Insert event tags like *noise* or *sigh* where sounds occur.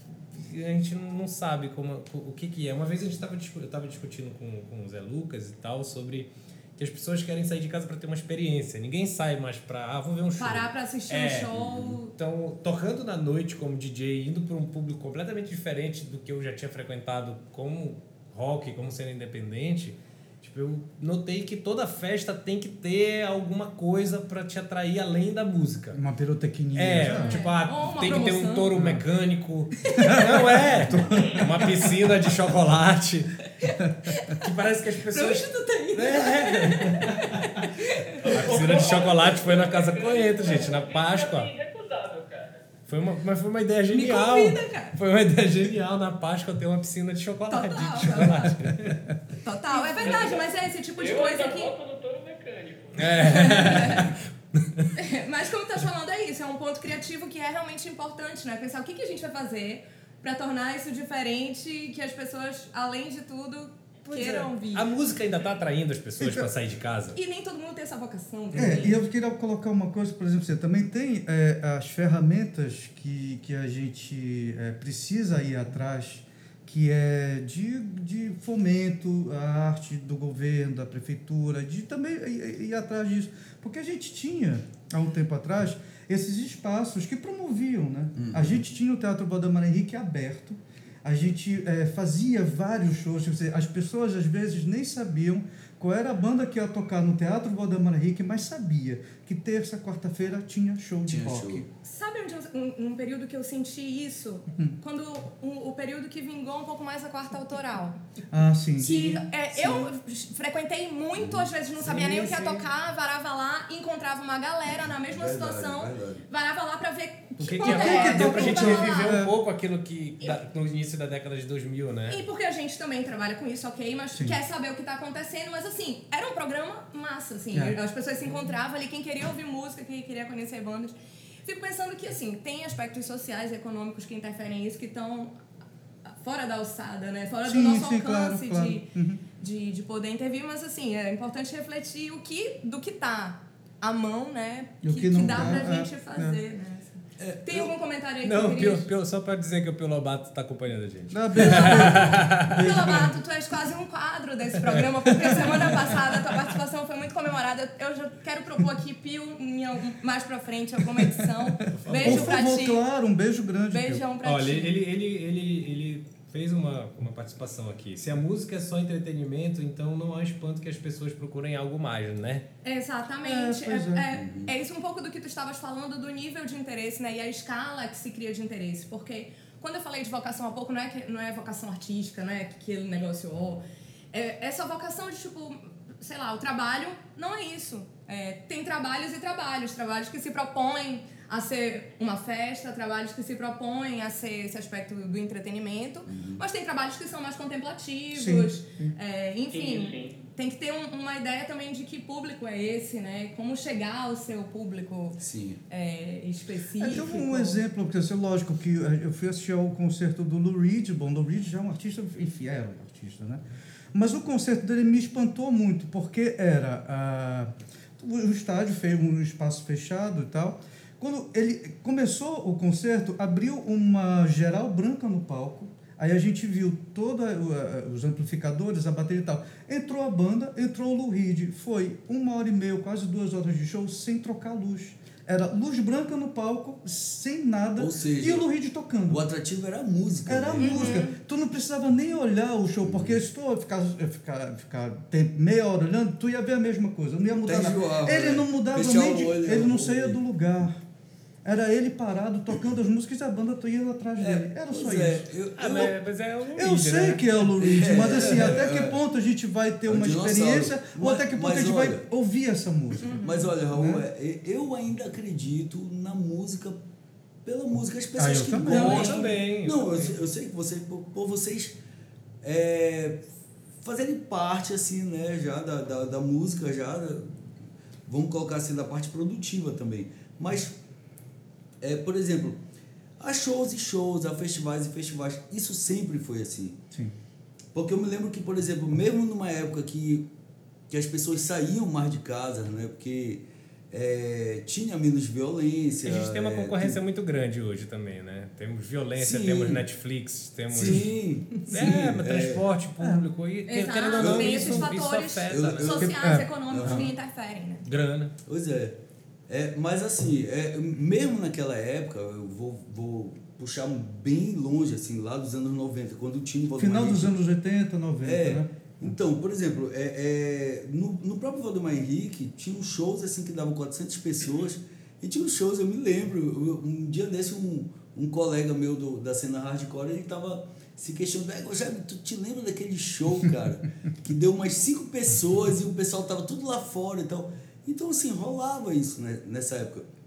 a gente não sabe como, o que, que é. Uma vez a gente estava eu estava discutindo com, com o Zé Lucas e tal sobre que as pessoas querem sair de casa para ter uma experiência. Ninguém sai mais para, ah, vou ver um show. Parar pra assistir É. um show. Então, tocando na noite como DJ, indo para um público completamente diferente do que eu já tinha frequentado como rock, como cena independente, tipo, eu notei que toda festa tem que ter alguma coisa para te atrair além da música. Uma pirotecnia. É, sabe? tipo, Ou ah, uma tem que ter um promoção. touro mecânico. *laughs* Não é! Uma piscina de chocolate. Que parece que as pessoas. Prostituta aí. A piscina de chocolate foi na Casa Coentro, gente, na Páscoa. É. Foi uma, mas foi uma ideia genial. convida, cara. Foi uma ideia genial na Páscoa ter uma piscina de chocolate. Total, de chocolate. Total, é verdade, mas é esse tipo de Eu coisa que. mecânico. *laughs* Mas como tá falando, é isso, é um ponto criativo que é realmente importante, né? Pensar o que, que a gente vai fazer pra tornar isso diferente, que as pessoas, além de tudo, queiram vir. A música ainda tá atraindo as pessoas Então- para sair de casa. E nem todo mundo tem essa vocação É, também. e eu queria colocar uma coisa, por exemplo, você também tem é, as ferramentas que, que a gente é, precisa ir atrás, que é de, de fomento à arte do governo, da prefeitura, de também ir, ir atrás disso. Porque a gente tinha, há um tempo atrás, esses espaços que promoviam, né? A gente tinha o Teatro Valdemar Henrique aberto, a gente é, fazia vários shows, dizer, as pessoas às vezes nem sabiam qual era a banda que ia tocar no Teatro Valdemar Henrique, mas sabia que terça, quarta-feira tinha show de Tinha rock. show. Sabe onde eu- um, um período que eu senti isso? Hum. Quando o, o período que vingou um pouco mais a quarta autoral. Ah, sim. Que é, eu frequentei muito, às vezes não sabia Sim, nem o que ia sim. tocar, varava lá, encontrava uma galera na mesma Verdade, situação, verdade. varava lá pra ver O que, que, banda é, é, deu pra gente reviver um pouco aquilo que da- no início da década de 2000, né? E porque a gente também trabalha com isso, ok, mas Sim. quer saber o que tá acontecendo, mas assim, era um programa massa, assim. É. As pessoas se encontravam ali, quem queria ouvir música, quem queria conhecer bandas. Fico pensando que, assim, tem aspectos sociais e econômicos que interferem nisso, que estão fora da alçada, né? Fora Sim, do nosso sim, claro, alcance claro. De, Uhum. de, de poder intervir, mas assim, é importante refletir o que, do que tá à mão, né? E o que não dá tá, pra é, gente fazer, né? Tem algum comentário aí Não. Pio- Pio- só pra dizer que o Pio Lobato tá acompanhando a gente. Beijo, beijo. *laughs* Lobato, tu és quase um quadro desse programa, porque semana passada a tua participação foi muito comemorada. Eu já quero propor aqui, Pio, em algum- mais pra frente, alguma edição. Beijo favor, ti. claro, um beijo grande. Pio. Beijão pra Olha, ti. ele, ele, ele, ele fez uma, uma participação aqui. Se a música é só entretenimento, então não há espanto que as pessoas procurem algo mais, né? Exatamente. É, É, é, é isso um pouco do que tu estavas falando do nível de interesse, né? E a escala que se cria de interesse. Porque quando eu falei de vocação há pouco, não é, que, não é vocação artística, não é aquele negócio. ó. é essa vocação de, tipo, sei lá, o trabalho não é isso. É, tem trabalhos e trabalhos. Trabalhos que se propõem a ser uma festa, trabalhos que se propõem a ser esse aspecto do entretenimento. Mas tem trabalhos que são mais contemplativos. é, enfim. Sim, sim. Tem que ter um- uma ideia também de que público é esse, né? Como chegar ao seu público Sim. é, específico. É, tem um exemplo, porque assim, lógico que eu fui assistir ao concerto do Lou Reed, bom, Lou Reed já é um artista, enfim, era um artista, né? Mas o concerto dele me espantou muito, porque era ah, o estádio fez um espaço fechado e tal. Quando ele começou o concerto, abriu uma geral branca no palco. Aí a gente viu todos os amplificadores, a bateria e tal. Entrou a banda, entrou o Lou Reed. Foi uma hora e meia, quase duas horas de show sem trocar luz. Era luz branca no palco, sem nada, Ou seja, e o Lou Reed tocando. O atrativo era a música. Era a né? música. Tu não precisava nem olhar o show, porque se tu ficar, ficar, ficar tempo, meia hora olhando, tu ia ver a mesma coisa. Não ia mudar Até nada. Ele né? não mudava Fechar nem de, olho, Ele não o saía do lugar. Era ele parado, tocando as músicas e a banda ia atrás dele. Era só é, isso. eu, Ah, eu- mas, mas é o Lou Eu Reed, sei né? que é o Lou Reed, mas assim, até que ponto a gente vai ter É um uma experiência ou até que ponto a gente olha- vai ouvir essa música. Mas olha, Raul, Né? é, eu ainda acredito na música, pela música. As pessoas Ah, eu que também. gostam. Eu também, eu Não, eu, eu sei que você, por, vocês é, fazerem parte, assim, né, já da, da, da música, já, vamos colocar assim, da parte produtiva também. Mas, é, por exemplo, há shows e shows, há festivais e festivais. Isso sempre foi assim. Sim. Porque eu me lembro que, por exemplo, mesmo numa época que, que as pessoas saíam mais de casa, né? Porque é, tinha menos violência. A gente tem uma é, concorrência muito grande hoje também, né? Temos violência, Sim. temos Netflix, temos. Sim, sim. É, transporte público. E Exato, querendo ou não, tem isso, esses isso fatores afeta, Eu- né? eu- sociais, É. econômicos que interferem, né? Grana. Pois é. É mas assim, é, mesmo naquela época, eu vou, vou puxar bem longe, assim, lá dos anos 90, quando o Valdemar Final dos Henrique. anos 80, 90, É. né? Então, por exemplo, é, é, no, no próprio Valdemar Henrique, tinha uns shows assim que davam 400 pessoas. E tinha shows, eu me lembro, eu- um dia desse, um, um colega meu do, da cena hardcore, ele tava se questionando, "É, Jaime, tu te lembra daquele show, cara? que deu umas cinco pessoas e o pessoal tava tudo lá fora e tal. Então, assim, rolava isso né, nessa época.